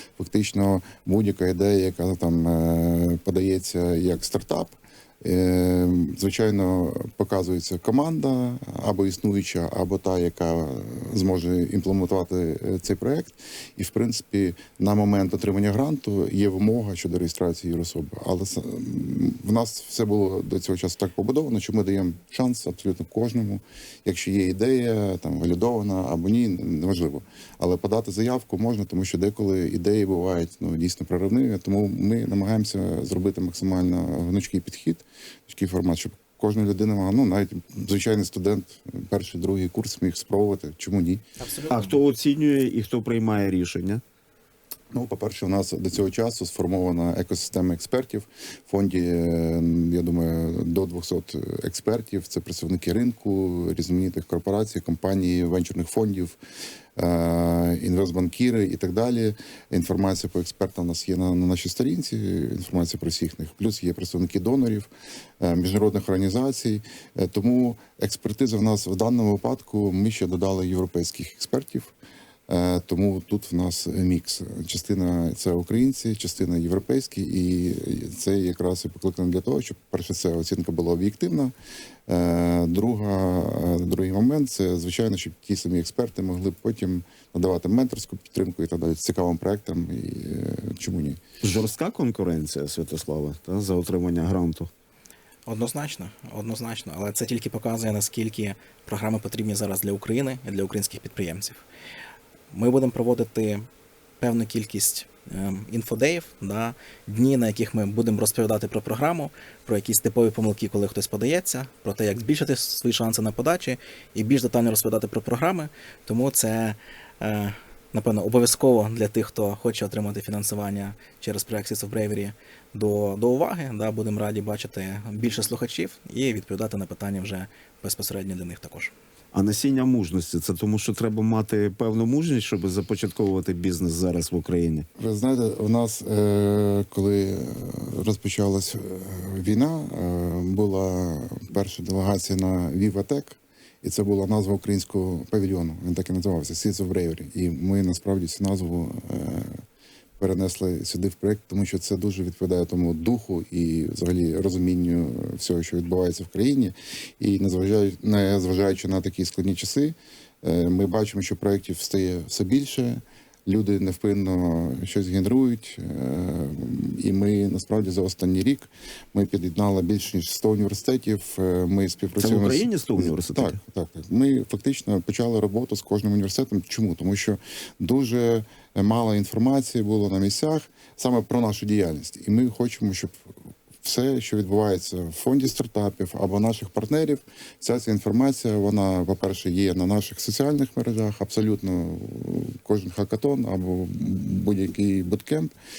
Фактично, будь-яка ідея, яка там е, подається як стартап. Е, Звичайно, показується команда або існуюча, або та, яка зможе імплементувати е, цей проект. І, в принципі, на момент отримання гранту є вимога щодо реєстрації юрособи. Але в нас все було до цього часу так побудовано, що ми даємо шанс абсолютно кожному. Якщо є ідея, там валідована або ні, неважливо. Але подати заявку можна, тому що деколи ідеї бувають ну дійсно проривними. Тому ми намагаємося зробити максимально гнучкий підхід, гнучкий формат, щоб кожна людина могла, ну навіть звичайний студент, перший, другий курс міг спробувати. Чому ні? Абсолютно. А хто оцінює і хто приймає рішення? Ну, по-перше, у нас до цього часу сформована екосистема експертів. В фонді, е, я думаю, до 200 експертів. Це представники ринку, різноманітних корпорацій, компаній, венчурних фондів, е, інвестбанкіри і так далі. Інформація по експертам у нас є на, на нашій сторінці. Інформація про всіх них. Плюс є представники донорів, е, міжнародних організацій. Тому експертиза в нас в даному випадку. Ми ще додали європейських експертів. Е, Тому тут в нас мікс. Частина це українці, частина європейські, і це якраз і покликано для того, щоб перше це оцінка була об'єктивна. Е, Друга, е, другий момент це звичайно, щоб ті самі експерти могли потім надавати менторську підтримку і так далі цікавим проектам. І чому ні? Жорстка конкуренція, Святослава, та, за отримання гранту. Однозначно, однозначно, але це тільки показує, наскільки програми потрібні зараз для України і для українських підприємців. Ми будемо проводити певну кількість ем, інфодеїв, да, дні, на яких ми будемо розповідати про програму, про якісь типові помилки, коли хтось подається, про те, як збільшити свої шанси на подачі і більш детально розповідати про програми. Тому це, е, напевно, обов'язково для тих, хто хоче отримати фінансування через проект Seeds до, до уваги. Да, будемо раді бачити більше слухачів і відповідати на питання вже безпосередньо для них також. А насіння мужності це тому, що треба мати певну мужність, щоб започатковувати бізнес зараз в Україні. Ви знаєте, у нас, е, коли розпочалась е, війна, е, була перша делегація на Віватек, і це була назва українського павільйону. Він так і називався Seeds of Bravery. І ми насправді цю назву перенесли сюди в проект, тому що це дуже відповідає тому духу і взагалі розумінню всього, що відбувається в країні. І незважаючи, на такі складні часи, е, ми бачимо, що проєктів стає все більше. Люди невпинно щось генерують, е, і ми насправді за останній рік ми під'єднали більше ніж 100 університетів. Е, Ми співпрацюємо з- Україні 100 університетів? Так, так, так. Ми фактично почали роботу з кожним університетом. Чому? Тому що дуже мало інформації було на місцях саме про нашу діяльність, і ми хочемо, щоб все, що відбувається в фонді стартапів або наших партнерів, вся ця інформація, вона, по-перше, є на наших соціальних мережах. Абсолютно кожен хакатон або будь-який буткемп.